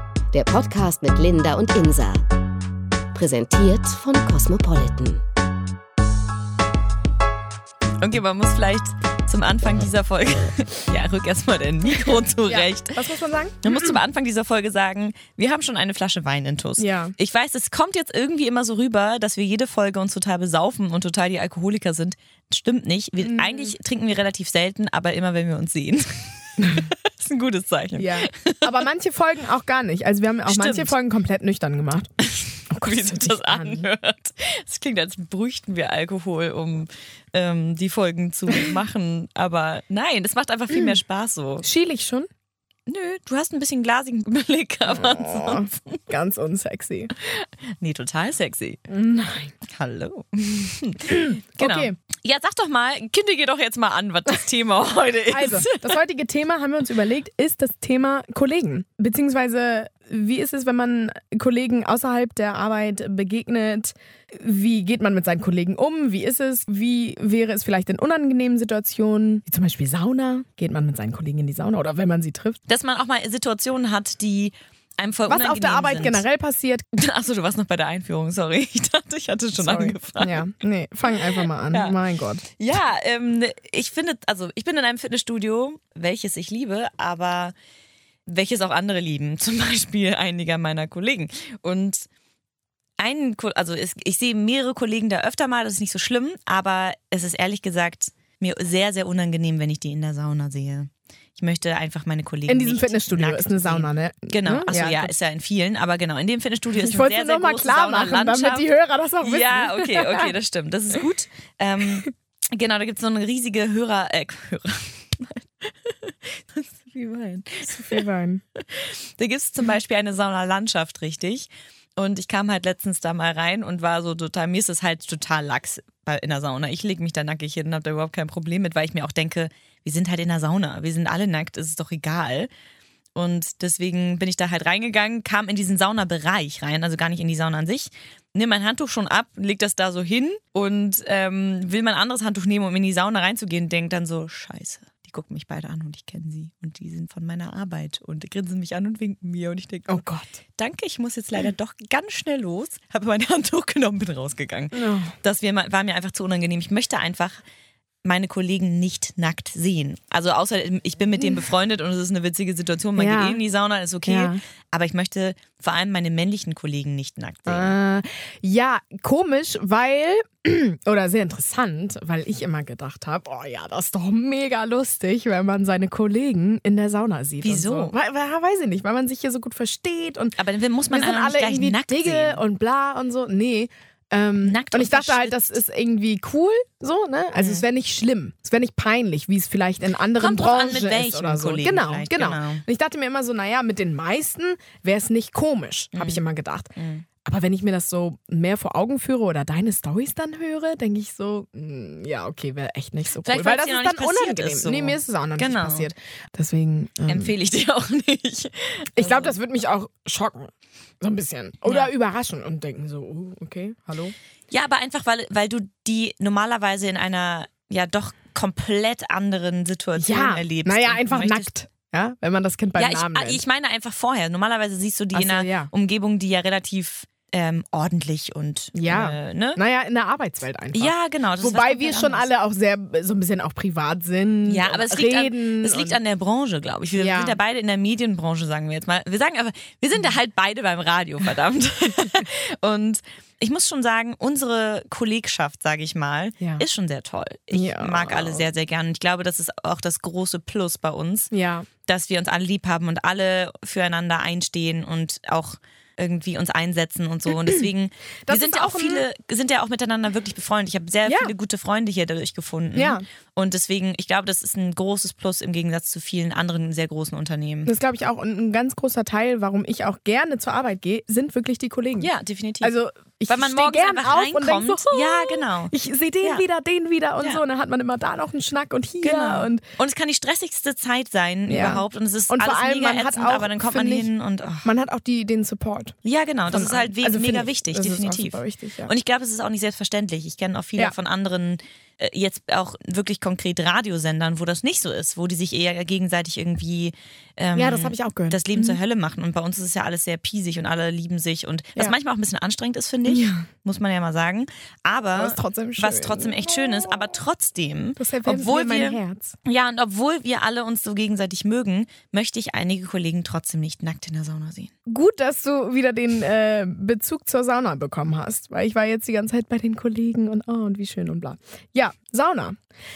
Der Podcast mit Linda und Insa. Präsentiert von Cosmopolitan. Okay, man muss vielleicht zum Anfang dieser Folge. ja, rück erstmal dein Mikro zurecht. Was muss man sagen? Man muss zum Anfang dieser Folge sagen, wir haben schon eine Flasche Wein in Tuss. Ja. Ich weiß, es kommt jetzt irgendwie immer so rüber, dass wir jede Folge uns total besaufen und total die Alkoholiker sind. Stimmt nicht. Wir, Mhm. Eigentlich trinken wir relativ selten, aber immer wenn wir uns sehen. das ist ein gutes Zeichen. Ja. Aber manche Folgen auch gar nicht. Also wir haben auch Stimmt. manche Folgen komplett nüchtern gemacht. Oh Gott, wie das sich hört das sich an. anhört. Es klingt, als bräuchten wir Alkohol, um ähm, die Folgen zu machen. Aber nein, es macht einfach viel mehr Spaß so. Schiel ich schon? Nö, du hast ein bisschen glasigen Blick, aber ansonsten. Ganz unsexy. Nee, total sexy. Nein. Hallo. genau. Okay. Ja, sag doch mal, Kinder, geh doch jetzt mal an, was das Thema heute ist. Also, das heutige Thema haben wir uns überlegt, ist das Thema Kollegen. Beziehungsweise, wie ist es, wenn man Kollegen außerhalb der Arbeit begegnet? Wie geht man mit seinen Kollegen um? Wie ist es? Wie wäre es vielleicht in unangenehmen Situationen? Wie zum Beispiel Sauna. Geht man mit seinen Kollegen in die Sauna oder wenn man sie trifft? Dass man auch mal Situationen hat, die einem voll Was auf der unangenehm Arbeit sind. generell passiert, Achso, du warst noch bei der Einführung, sorry. Ich dachte, ich hatte schon Sorry. angefangen. Ja, nee, fang einfach mal an. Ja. Mein Gott. Ja, ähm, ich finde, also ich bin in einem Fitnessstudio, welches ich liebe, aber welches auch andere lieben, zum Beispiel einiger meiner Kollegen. Und einen, Ko- also es, ich sehe mehrere Kollegen da öfter mal, das ist nicht so schlimm, aber es ist ehrlich gesagt mir sehr, sehr unangenehm, wenn ich die in der Sauna sehe. Ich möchte einfach meine Kollegen. In diesem nicht Fitnessstudio nackt ist eine sehen. Sauna, ne? Genau, Ne? achso, ja, gut. ist ja in vielen, aber genau, in dem Fitnessstudio ist Ich eine wollte sehr, es sehr nur mal große klar machen, damit Saunalandschaft. die Hörer das auch wissen. Ja, okay, okay, das stimmt. Das ist gut. Ähm, genau, da gibt es so eine riesige Hörer. Äh, Hörer. das ist zu viel Wein. Zu viel Wein. Da gibt es zum Beispiel eine Saunalandschaft, richtig? Und ich kam halt letztens da mal rein und war so total, mir ist es halt total lax bei- in der Sauna. Ich lege mich da nackig hin und habe da überhaupt kein Problem mit, weil ich mir auch denke, wir sind halt in der Sauna, wir sind alle nackt, es ist doch egal. Und deswegen bin ich da halt reingegangen, kam in diesen Saunabereich rein, also gar nicht in die Sauna an sich. Nehme mein Handtuch schon ab, leg das da so hin und ähm, will mein anderes Handtuch nehmen, um in die Sauna reinzugehen, denk dann so, scheiße. Die gucken mich beide an und ich kenne sie. Und die sind von meiner Arbeit und grinsen mich an und winken mir. Und ich denke, Oh Gott. danke, ich muss jetzt leider doch ganz schnell los. Habe mein Handtuch genommen, bin rausgegangen. Das wir- war mir einfach zu unangenehm. Ich möchte einfach meine Kollegen nicht nackt sehen. Also außer ich bin mit denen befreundet und es ist eine witzige Situation. Man Ja. geht eh in die Sauna, ist okay. Ja. Aber ich möchte vor allem meine männlichen Kollegen nicht nackt sehen. Äh, ja, komisch, weil, oder sehr interessant, weil ich immer gedacht habe, oh ja, das ist doch mega lustig, wenn man seine Kollegen in der Sauna sieht. Wieso? Und so. weil, weil, weiß ich nicht, weil man sich hier so gut versteht und Aber dann muss man wir sind alle alle nicht irgendwie gleich nackt Digge sehen. und bla und so. Nee. Ähm, Nackt und und Mhm. ich dachte halt, das ist irgendwie cool, so, ne? Also es wäre nicht schlimm. Es wäre nicht peinlich, wie es vielleicht in anderen Kommt drauf an, Branchen mit ist welchen oder so. Kollegen Genau, vielleicht, genau, genau. Und ich dachte mir immer so, naja, mit den meisten wäre es nicht komisch, habe Mhm. ich immer gedacht. Aber wenn ich mir das so mehr vor Augen führe oder deine Stories dann höre, denke ich so, mm, ja, okay, wäre echt nicht so cool. Vielleicht, Weil weil's das dir ist noch dann nicht passiert unangenehm. ist, so. Nee, mir ist es auch noch Genau. nicht passiert. Deswegen. Ähm, Empfehle ich dir auch nicht. ich also glaube, das würde mich auch schocken. So ein bisschen. Oder überraschen und denken so, oh, okay, hallo. Ja, aber einfach, weil, weil du die normalerweise in einer ja doch komplett anderen Situation erlebst. naja, und einfach möchtest- nackt. Ja, wenn man das Kind beim ja, Namen nennt. ich, ich meine einfach vorher. Normalerweise siehst du die Ach in so, einer ja. Umgebung, die ja relativ ähm, ordentlich und Ja. äh, ne? naja, in der Arbeitswelt einfach. Ja, genau. das ist was Wobei wir komplett schon anderes. alle auch sehr, so ein bisschen auch privat sind. Ja, und aber es liegt, reden an, es liegt und- an der Branche, glaube ich. Wir Ja. sind ja beide in der Medienbranche, sagen wir jetzt mal. Wir sagen einfach, wir sind ja halt beide beim Radio, verdammt. Und ich muss schon sagen, unsere Kollegschaft, sage ich mal, Ja. ist schon sehr toll. Ich Ja. mag alle sehr, sehr gern. Und ich glaube, das ist auch das große Plus bei uns, Ja, dass wir uns alle lieb haben und alle füreinander einstehen und auch irgendwie uns einsetzen und so. Und deswegen, Das wir sind ist ja auch auch ein- viele, sind ja auch miteinander wirklich befreundet. Ich habe sehr Ja. viele gute Freunde hier dadurch gefunden. Ja. Und deswegen, ich glaube, das ist ein großes Plus im Gegensatz zu vielen anderen sehr großen Unternehmen. das glaube ich auch. Und ein ganz großer Teil, warum ich auch gerne zur Arbeit gehe, sind wirklich die Kollegen. Ja, definitiv. Also ich Weil man steh morgens gern einfach auf und denk reinkommt. so, oh, Ja, genau. Ich sehe den Ja. wieder, den wieder und Ja. so. Und dann hat man immer da noch einen Schnack und hier Genau. und und es kann die stressigste Zeit sein Ja. überhaupt und es ist Und vor alles allem, mega man hat ätzend, auch, aber dann kommt man finde ich- hin und oh. man hat auch die, den Support. Ja, genau. Das Von ist halt allen. we- Also finde mega ich, wichtig, das ist auch definitiv. super wichtig, ja. Und ich glaube, es ist auch nicht selbstverständlich. Ich kenne auch viele Ja. von anderen äh, jetzt auch wirklich konkret Radiosendern, wo das nicht so ist, wo die sich eher gegenseitig irgendwie ähm, Ja, das habe ich auch gehört. das Leben zur Hölle machen. Und bei uns ist es ja alles sehr piesig und alle lieben sich. Und was Ja. manchmal auch ein bisschen anstrengend ist, finde ich, muss man ja mal sagen. Aber, ist trotzdem schön. was trotzdem echt schön ist, aber trotzdem, Das erwärmt obwohl mir mein wir, Herz. ja, und obwohl wir alle uns so gegenseitig mögen, möchte ich einige Kollegen trotzdem nicht nackt in der Sauna sehen. Gut, dass du wieder den äh, Bezug zur Sauna bekommen hast, weil ich war jetzt die ganze Zeit bei den Kollegen und oh und wie schön und bla. Ja, Sauna.